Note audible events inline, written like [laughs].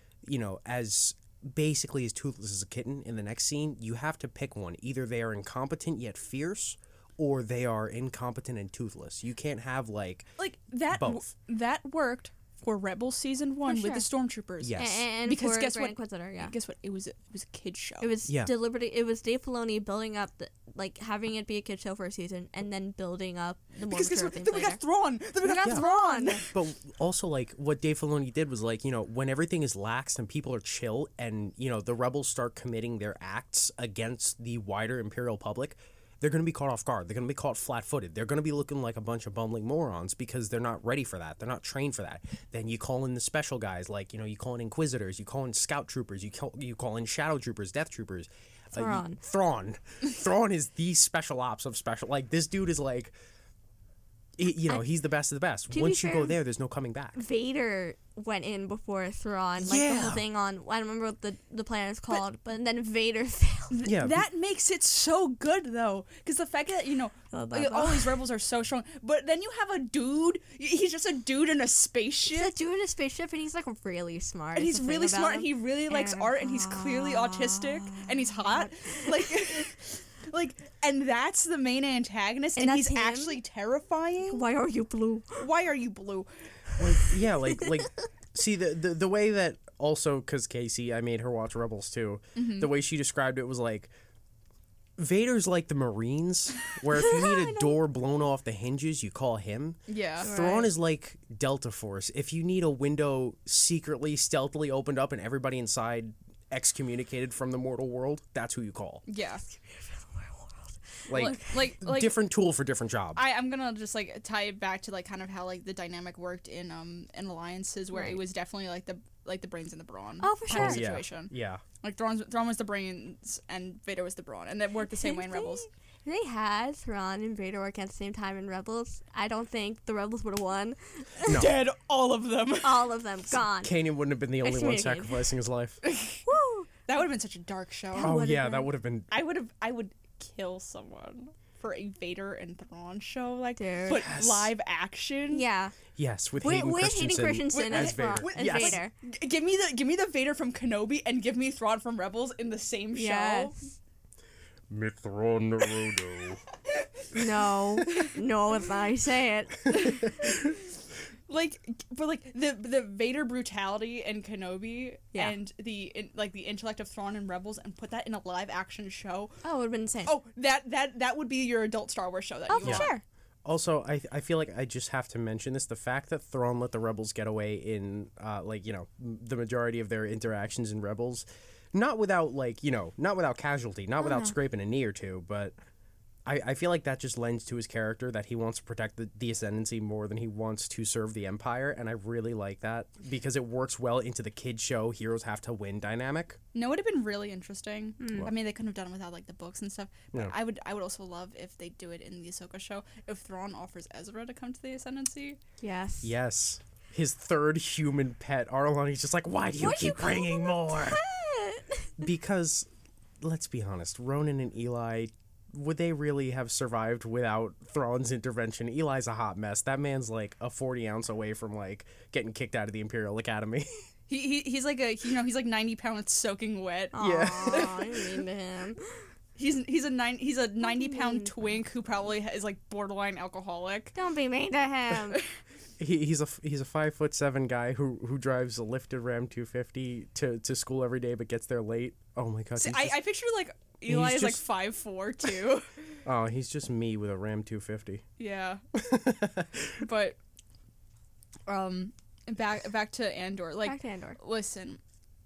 you know, as basically as toothless as a kitten in the next scene, you have to pick one. Either they are incompetent yet fierce, or they are incompetent and toothless. You can't have like Like that. w- Both. that worked for Rebel season one with the stormtroopers. Yeah. Yes. A- And, Because for guess what- Brandon Quinzitter, yeah. Guess what? It was a, it was a kid show. It was Yeah. deliberately. It was Dave Filoni building up, the, like having it be a kid show for a season, and then building up the more because guess mature what? things Then later. we got Thrawn. Then we got Yeah. Thrawn. [laughs] But also, like what Dave Filoni did was like you know when everything is lax and people are chill and you know the rebels start committing their acts against the wider imperial public, they're going to be caught off guard. They're going to be caught flat-footed. They're going to be looking like a bunch of bumbling morons because they're not ready for that. They're not trained for that. Then you call in the special guys, like you know you call in inquisitors, you call in scout troopers, you call you call in shadow troopers, death troopers. Uh, you- Thrawn. [laughs] Thrawn. Thrawn is the special ops of special. Like this dude is like he- you know, he's the best of the best. be Once you fair- go there, there's no coming back. Vader went in before Thrawn, like the whole Yeah. thing on. I don't remember what the the planet is called, but, then Vader [laughs] failed. Yeah, That makes it so good though, because the fact that you know Oh, like, Bobo. all these rebels are so strong, but then you have a dude. y- He's just a dude in a He's spaceship, like doing a spaceship, and he's like really smart. and is he's the thing really about smart, and him. he really likes And- art, and he's clearly autistic, and he's [laughs] hot. Like, [laughs] like, and that's the main antagonist, And and, that's he's him? actually terrifying. Why are you blue? Why are you blue? [laughs] like yeah, like [laughs] like see the the, the way that also because Casey, I made her watch Rebels too. Mm-hmm. The way she described it was like Vader's like the Marines, where [laughs] if you need a door blown off the hinges, you call him. Yeah. Thrawn Right. is like Delta Force. If you need a window secretly, stealthily opened up and everybody inside excommunicated from the mortal world, that's who you call. Yeah. Like, like, like different tool for different job. I, I'm gonna just like tie it back to like kind of how like the dynamic worked in um in alliances where it was definitely like the like the brains and the brawn. Oh, for kind of sure. yeah. Situation. Yeah. Like Thrawn, Thrawn was the brains and Vader was the brawn, and it worked the same way in [laughs] Rebels. If [laughs] they had Thrawn and Vader work at the same time in Rebels, I don't think the Rebels would have won. No. Dead all of them. All of them gone. Kanan wouldn't have been the only one Excommunicated. sacrificing his life. Woo! [laughs] That would have been such a dark show. That oh would've yeah, been- that would have been. I would have. I would kill someone for a Vader and Thrawn show like Dude. but Yes. live action. Yeah. Yes, with With Hayden with Christensen. Hayden Christensen as as Thrawn- Vader. as Yes. Vader. G- give me the give me the Vader from Kenobi and give me Thrawn from Rebels in the same show. Yes. Mithron Naruto. No, no, if I say it. like but like the the Vader brutality and Kenobi Yeah. and the in, like the intellect of Thrawn and Rebels and put that in a live action show. [laughs] Oh, it would have been insane. Oh, that that that would be your adult Star Wars show that Oh, you for want. sure. [laughs] also, I I feel like I just have to mention this: the fact that Thrawn let the rebels get away in, uh, like you know, m- the majority of their interactions in Rebels, not without like you know, not without casualty, not without scraping a knee or two, but. I, I feel like that just lends to his character that he wants to protect the, the ascendancy more than he wants to serve the empire, and I really like that because it works well into the kid show heroes have to win dynamic. No, it would have been really interesting. Hmm. I mean, they couldn't have done it without like the books and stuff. But Yeah. I would, I would also love if they do it in the Ahsoka show. If Thrawn offers Ezra to come to the Ascendancy, Yes. Yes. His third human pet, Arlani's just like, why do you Why do you keep call bringing more? But- because, let's be honest, Ronan and Eli, would they really have survived without Thrawn's intervention? Eli's a hot mess. That man's like a 40 ounce away from like getting kicked out of the Imperial Academy. [laughs] he, he he's like a you know he's like ninety pounds soaking wet. Yeah. Aw, I mean to him. He's he's a nine he's a ninety pound twink who probably is like borderline alcoholic. [laughs] Don't be mean to him. he, he's a he's a five foot seven guy who who drives a lifted Ram 250 to, to school every day but gets there late. Oh my god. See, he's I, just- I picture like Eli he's is like just- five four too. [laughs] oh, he's just me with a Ram 250. [laughs] yeah, but um, back back to Andor. Like Back to Andor. listen,